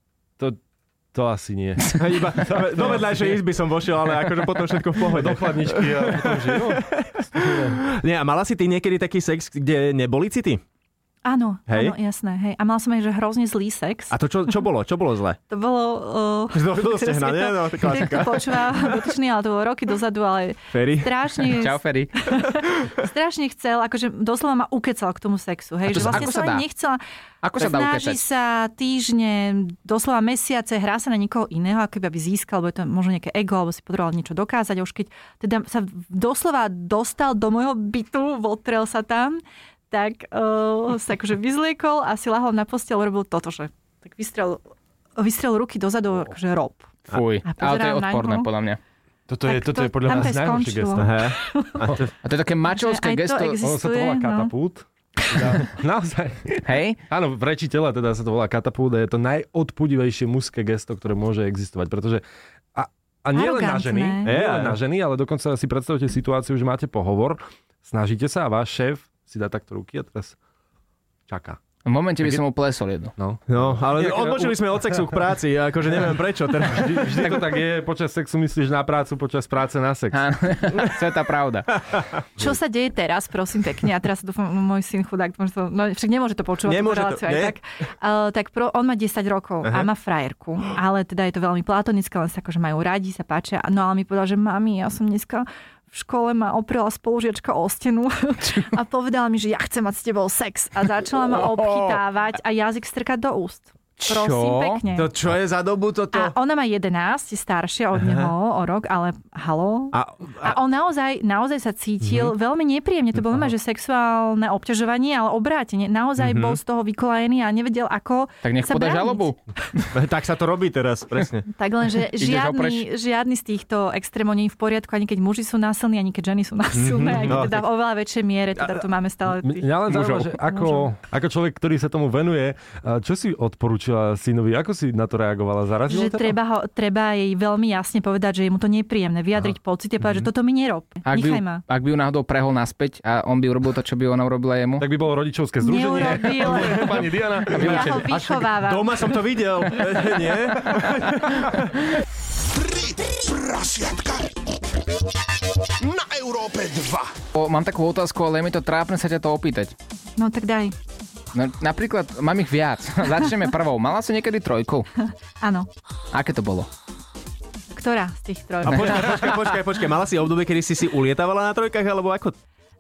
To, to asi nie. Iba do vedľajšej izby som vošiel, ale akože potom všetko v pohode. Do chladničky a potom, že no, Nie, a mala si ty niekedy taký sex, kde neboli city? Áno, Hej? áno, jasné. Hej. A mala som aj že hrozne zlý sex. A to čo, čo bolo? Čo bolo zle? To bolo... Uh, Do, do stehna, nie? No, to klasika. kto počúva dotyčný, ale to bolo roky dozadu, ale Ferry. strašne, Čau, Ferry. strašne chcel, akože doslova ma ukecal k tomu sexu. Hej, to že sa- vlastne ako som sa dá? ani nechcela. Ako sa dá Snaží ukecať? sa týždne, doslova mesiace, hrá sa na niekoho iného, ako keby aby získal, lebo je to možno nejaké ego, alebo si potreboval niečo dokázať. A už keď teda sa doslova dostal do môjho bytu, votrel sa tam, tak uh, sa akože vyzliekol a si lahol na postel a robil toto, že tak vystrel, vystrel ruky dozadu, akože rob. Fuj. A Ale to je odporné, ňo. podľa mňa. toto je, toto to- je podľa nás je najhoršie gesto. A to, A to je také mačovské to gesto. exist- Ono sa to volá Existuje, no. katapult. Ja, naozaj. Hej? Áno, v reči tela teda sa to volá katapult a je to najodpudivejšie mužské gesto, ktoré môže existovať, pretože a, a nie len na ženy, nie len na ženy, ale dokonca si predstavte situáciu, že máte pohovor, snažíte sa a váš šéf si dá takto ruky a teraz čaká. V momente by som mu plesol jednu. No. no, ale odbočili sme od sexu k práci, akože neviem prečo. Teda. Vždy, vždy to tak je, počas sexu myslíš na prácu, počas práce na sex. Áno, Sveta pravda. Čo sa deje teraz, prosím pekne, a teraz dúfam, môj syn chudák, možno, no však nemôže to počúvať, Nemôže to, nie? tak. Uh, tak pro, on má 10 rokov Aha. a má frajerku, ale teda je to veľmi platonické, len sa akože majú radi, sa páčia. No ale mi povedal, že mami, ja som dneska v škole ma oprela spolužiačka o stenu a povedala mi, že ja chcem mať s tebou sex. A začala ma obchytávať a jazyk strkať do úst. Prosím Čo? pekne. To čo je za dobu toto? A ona má 11, je staršia od neho o rok, ale halo. A, A on naozaj, naozaj sa cítil mm-hmm. veľmi nepríjemne. To bolo že sexuálne obťažovanie, ale obrátenie. Naozaj mm-hmm. bol z toho vykolajený a nevedel, ako Tak nech sa podá brániť. žalobu. tak sa to robí teraz, presne. Tak len, že žiadny, žiadny z týchto extrémov nie je v poriadku, ani keď muži sú násilní, ani keď ženy sú násilné, ani no, teda v oveľa väčšej miere, teda tu máme stále tých... Mňa len že ako, ako človek, ktorý sa tomu venuje, a čo si odporúčila synovi? Ako si na to reagovala? Zarazilo že treba, ho, treba jej veľmi jasne povedať, že je mu to nepríjemné, vyjadriť pocit a povedať, že toto mi nerob. Ak by, Nechaj ma. ak by ju náhodou prehol naspäť a on by urobil to, čo by ona urobila jemu. Tak by bolo rodičovské združenie. Neurobil. Pani Diana. Ja ho vychovávam. Doma som to videl, nie? Tri prasiatka na Európe 2. O, mám takú otázku, ale je mi to trápne sa ťa to opýtať. No tak daj. No, napríklad, mám ich viac. Začneme prvou. Mala si niekedy trojku? Áno. Aké to bolo? Ktorá z tých A trojok? počkaj, počkaj, počkaj, počkaj. Mala si obdobie, kedy si si ulietávala na trojkách, alebo ako?